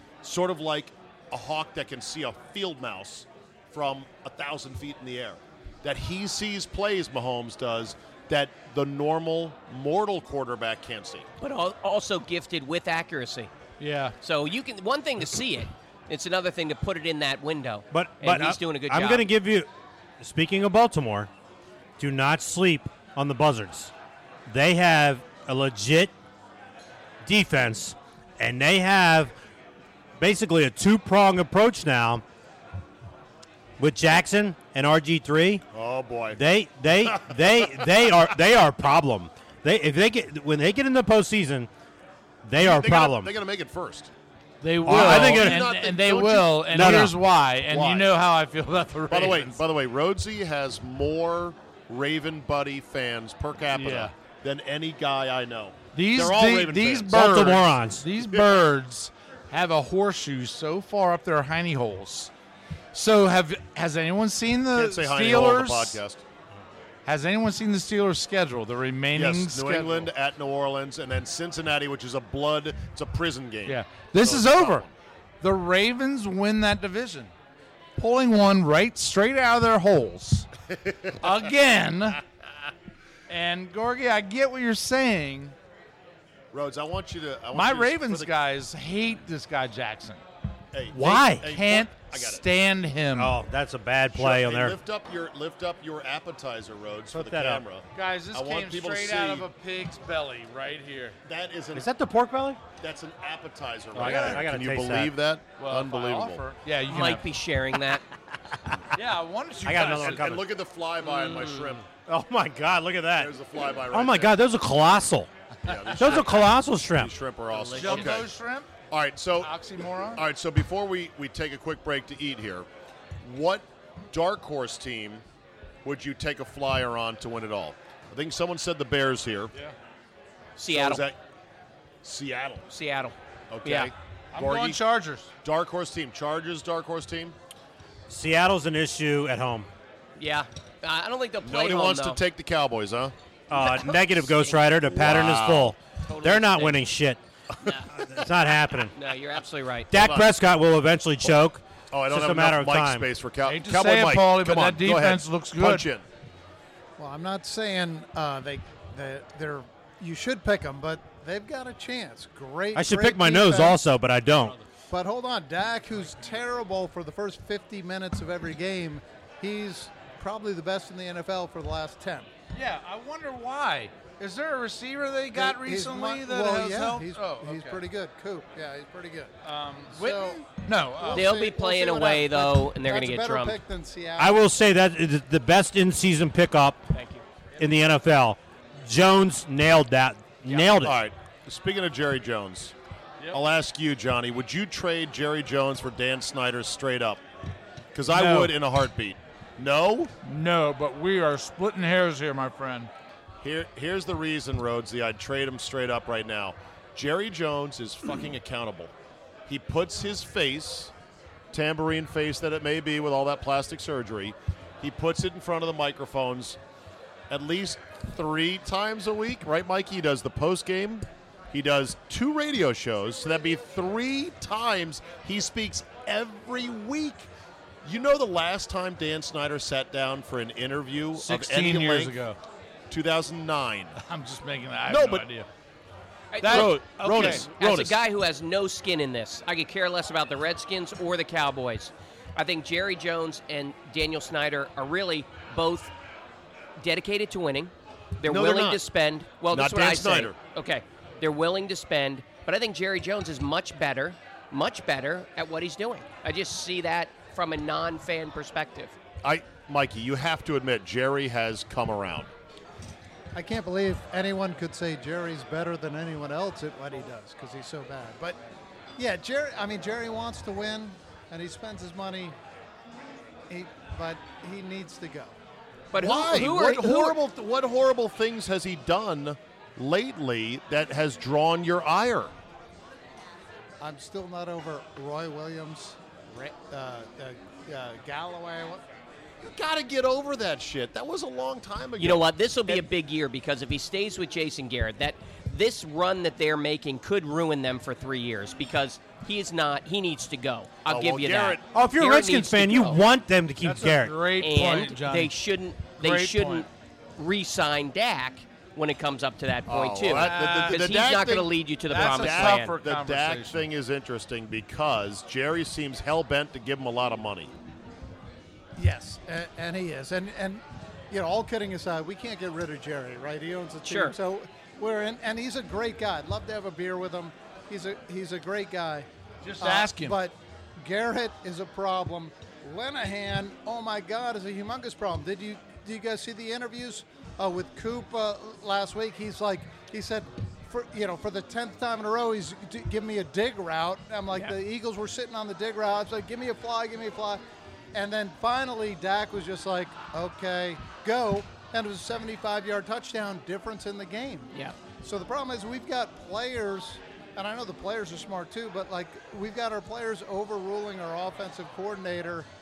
sort of like a hawk that can see a field mouse from a thousand feet in the air. That he sees plays, Mahomes does, that the normal mortal quarterback can't see. But al- also gifted with accuracy. yeah. So you can one thing to see it. It's another thing to put it in that window. But and but he's I- doing a good I'm job. going to give you. Speaking of Baltimore, do not sleep on the Buzzards. They have a legit defense, and they have basically a two prong approach now with Jackson and RG three. Oh boy. They they they they are they are a problem. They if they get when they get in the postseason, they are a They gotta- problem. They got to make it first. They will, I think it- and, Don't you- and they don't you- will, and No, no. here's why. And Why? you know how I feel about the Ravens. By the way, by the way, Rhodesy has more Raven Buddy fans per capita Yeah. than any guy I know. these They're all the- Raven these fans. birds, Baltimoreans. these birds have a horseshoe so far up their hiney holes. So have has anyone seen the Can't say hi to all on Steelers? the podcast. Has anyone seen the Steelers schedule? The remaining Yes, New schedule? England at New Orleans, and then Cincinnati, which is a blood, it's a prison game. Yeah, this So is it's a tough over. one. The Ravens win that division, pulling one right straight out of their holes again. And Gorgie, I get what you're saying. Rhodes, I want you to. I want My you to- Ravens for the- guys hate this guy Jackson. Hey, they- Why? hey, Can't I got it. stand him. oh, that's a bad play Sure, on hey, there. Lift up your lift up your appetizer, Rhodes, for Put the that up. camera. Guys, this I want came people to straight out see- of a pig's belly right here. That is an Is that the pork belly? that's an appetizer. I right gotta- there. I gotta Can you taste believe that? Well, if I Unbelievable. offer- yeah, you can might have- be sharing that. Yeah, I wanted you I got guys another to- one coming. And look at the flyby on my shrimp. Oh my God! Look at that. There's the flyby. Right oh my there. God! Those are colossal. Yeah, these Those are shrimp- colossal these shrimp. shrimp are awesome. Jumbo Okay. shrimp, All right. So oxymoron. All right, so before we, we take a quick break to eat here, what dark horse team would you take a flyer on to win it all? I think someone said the Bears here. So Seattle. is that Seattle? Seattle. Okay. Yeah. I'm Gorgie, going Chargers. dark horse team. Chargers, dark horse team. Seattle's an issue at home. Yeah. Uh, I don't think they'll play Nobody home, wants though. to take the Cowboys, huh? Uh, negative Ghost Rider. The pattern is Wow. full. Totally They're not sick. winning shit. it's not happening. No, you're absolutely right. Dak on. Prescott will eventually choke. Oh, I It's don't just have a matter enough of mic time. space for Cow- Hate to Cowboy say it, Mike. Paulie, Come but on, that go ahead. defense looks good. Punch in. Well, I'm not saying uh, they they they're you should pick them, but they've got a chance. Great. I should great pick my nose defense. also, but I don't. But hold on, Dak, who's terrible for the first 50 minutes of every game, he's probably the best in the NFL for the last ten. Yeah, I wonder why. Is there a receiver they got He- he's recently that mon- well, has yeah, helped? He's, oh, he's okay. pretty good. Coop, yeah, he's pretty good. Um, So- Whitney? no. Uh, They'll see- be see playing what away, happens. though, and they're That's gonna a get better drummed. Pick than Seattle. I will say that is the best in-season pickup Thank you. in the NFL. Jones nailed that. Nailed it. All right. Speaking of Jerry Jones, I'll ask you, Johnny. Would you trade Jerry Jones for Dan Snyder straight up? Because I No. would in a heartbeat. No. No, but we are splitting hairs here, my friend. Here, here's the reason, Rhodesy. I'd trade him straight up right now. Jerry Jones is fucking accountable. He puts his face, tambourine face that it may be with all that plastic surgery, he puts it in front of the microphones at least three times a week, right, Mike? He does the post game. He does two radio shows, so that'd be three times he speaks every week. You know the last time Dan Snyder sat down for an interview of any Sixteen years length? ago. 2009. I'm just making that. I have No, no, but- idea. That- Ro- okay. Rodas, As a Rodas. guy who has no skin in this, I could care less about the Redskins or the Cowboys. I think Jerry Jones and Daniel Snyder are really both dedicated to winning. They're No, they're willing not. to spend. Well, Not that's what Dan I say. Snyder. Okay, they're willing to spend, but I think Jerry Jones is much better, much better at what he's doing. I just see that from a non-fan perspective. I, Mikey, you have to admit Jerry has come around. I can't believe anyone could say Jerry's better than anyone else at what he does because he's so bad. But yeah, Jerry. I mean, Jerry wants to win, and he spends his money. He, but he needs to go. But who- Why? Who, are what who are- horrible? what horrible things has he done lately that has drawn your ire? I'm still not over Roy Williams, Ra- uh, uh, uh, Galloway. What- You got to get over that shit. That was a long time ago. You know what? This will be a big year because if he stays with Jason Garrett, that this run that they're making could ruin them for three years because he is not. He needs to go. I'll Oh, give well, you Garrett- that. Oh, if you're a Garrett Redskins needs to fan, you go. want them to keep That's Garrett. a great and point, John. they shouldn't. They Great shouldn't point. re-sign Dak when it comes up to that point Oh, too, well, that- the- the- the because he's Dak not going to thing- lead you to the that's a promised tough land. for the Dak conversation. thing is interesting because Jerry seems hell bent to give him a lot of money. Yes, and, and he is. And and you know, all kidding aside, we can't get rid of Jerry, right? He owns the team, Sure. so we're in. And he's a great guy. I'd love to have a beer with him. He's a he's a great guy. Uh, Just ask him. But Garrett is a problem. Lenahan, oh my God, is a humongous problem. Did you do you guys see the interviews uh, with Coop uh, last week? He's like he said. For, you know, for the tenth time in a row, he's d- give me a dig route. I'm like, the Eagles were sitting on the dig route. I was like, give me a fly, give me a fly. And then finally, Dak was just like, okay, go. And it was a 75 yard touchdown difference in the game. Yeah. So the problem is we've got players, and I know the players are smart too, but like we've got our players overruling our offensive coordinator,